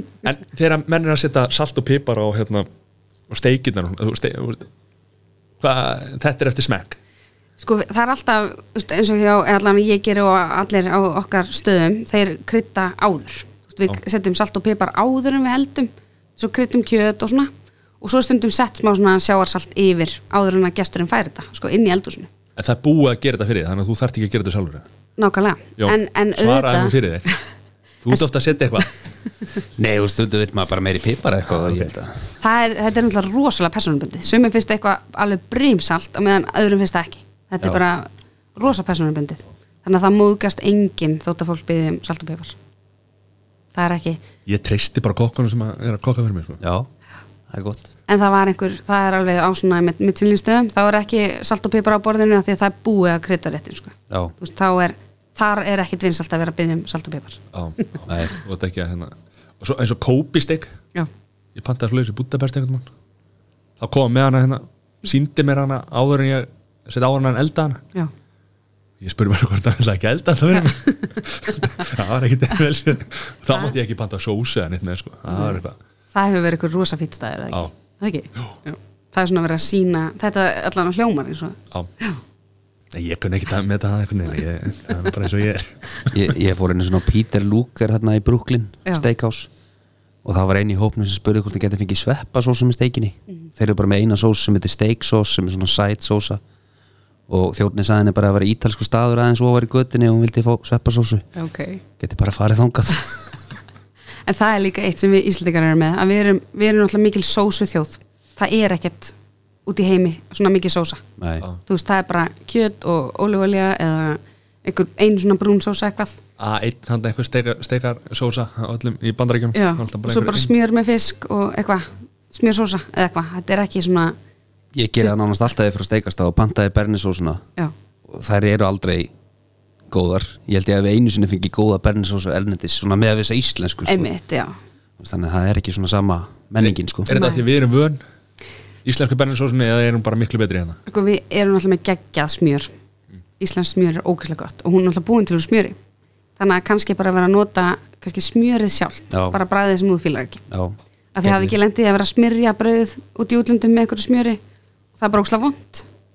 En þegar menn er að setja salt og pipar á hérna, og steikinnar og, og steik, og, hvað, þetta er eftir smekk Sko það er alltaf þú veist, eins og hjá eða allan ég gerir og allir á okkar stöðum þeir krytta áður Þú veist, við setjum salt og pipar áður en við eldum svo kryttum kjöt og svona og svo er stundum sett smá svona sjáarsalt yfir áður en að gesturinn færi þetta sko inn í eldhúsinu En það er búið að gera þetta fyrir þig, þannig að þú þarft ekki að gera þetta sjálfur nákvæmlega Já, en, en svaraði hún fyrir þig Þú ert ofta að setja eitthvað Nei, þú stundu vil maður bara meiri pipar eitthvað ég held að það er, þetta er náttúrulega rosalega personabundið sumum finnst eitthvað alveg brímsalt og meðan öðrum finnst það ekki þetta Já. er bara rosa personabundið þannig að það móðgast enginn þótt að fólk byggði um salt og pipar það er ekki Ég treysti bara kokkanum sem að er að kokka fyrir mig sko. Já, það er gott en það var einhver, það er alveg á svona mitt, mitt stöðum, þá er ekki salt og pipar á borðinu af því að það er búið að krydda réttin sko. Já. Þú veist, þá er, þar er ekkit vinsalt að vera að biðja um salt og pipar á, á, Og þetta ekki að hérna Og svo eins og kópistek já, Ég pantaði svo lausi búttabest einhvern mann Þá kom með hana hérna Sýndi mér hana áður en ég Sett áður en hann elda hana já, Ég spurði mér hvort hann ætlaði ekki að elda það fyrir mig Það var ekkit vel Þá mátti ég ekki panta sósu eða neitt með sko. Það var eitthvað það hefur verið einhver rosa fýtt Já. staðir eða ekki? Það ekki? Já. það er svona verið að sína þetta er allan á hljómar eins og á. Nei, Ég kunni ekki að meta það einhvern veginn Ég- Það er nú bara eins og ég er Ég, ég fór einu svona á Peter Luger þarna í Brooklyn, Já. steakhouse og það var einu í hópnum sem spurði hvort það geti fengið sveppa sósum í steikinni Mhm. þeir eru bara með eina sós sem heitir steak sós sem er svona side sósa og þjóðni sagði henni bara að vera ítalsku staður aðeins og var í göttinni og hún vildi fá sveppa sósu okay. geti bara farið þangað en það er líka eitt sem við Íslandingar erum með að við erum, við erum alltaf mikil sósu þjóð það er ekkit út í heimi svona mikil sósa Nei, þú veist, það er bara kjöt og ólíuolja eða einhver einn svona brún sósa eitthvað A1 hann eitthvað steikar, steikar sósa á öllum í bandaríkjum Já, og svo bara smjör með fisk og eitthvað smjör sósa eða eitthvað, þetta er ekki svona ég gerði það nánast alltaf eða frá steikasta og pantaði bernisósuna já, og þær eru aldrei góðar ég held ég að við einu sinni fengið góða bernisósu erlendis svona með að við þessa íslensku sko. einmitt, já þannig að það er ekki svona sama menningin sko. Er þetta því við erum vön íslensku berninsósunni eða erum bara miklu betri hérna? sko, við erum alltaf með geggjað smjör Íslands smjör er ógæslega gott og hún er alltaf búin til úr smjöri þannig að kannski bara vera að nota kannski smjörið sjálft, Já. bara bræðið sem þú fílar ekki Já, að þið hafði ekki lendið að vera að smyrja brauðið út í útlöndum með einhverju smjöri það er bara ókslega vond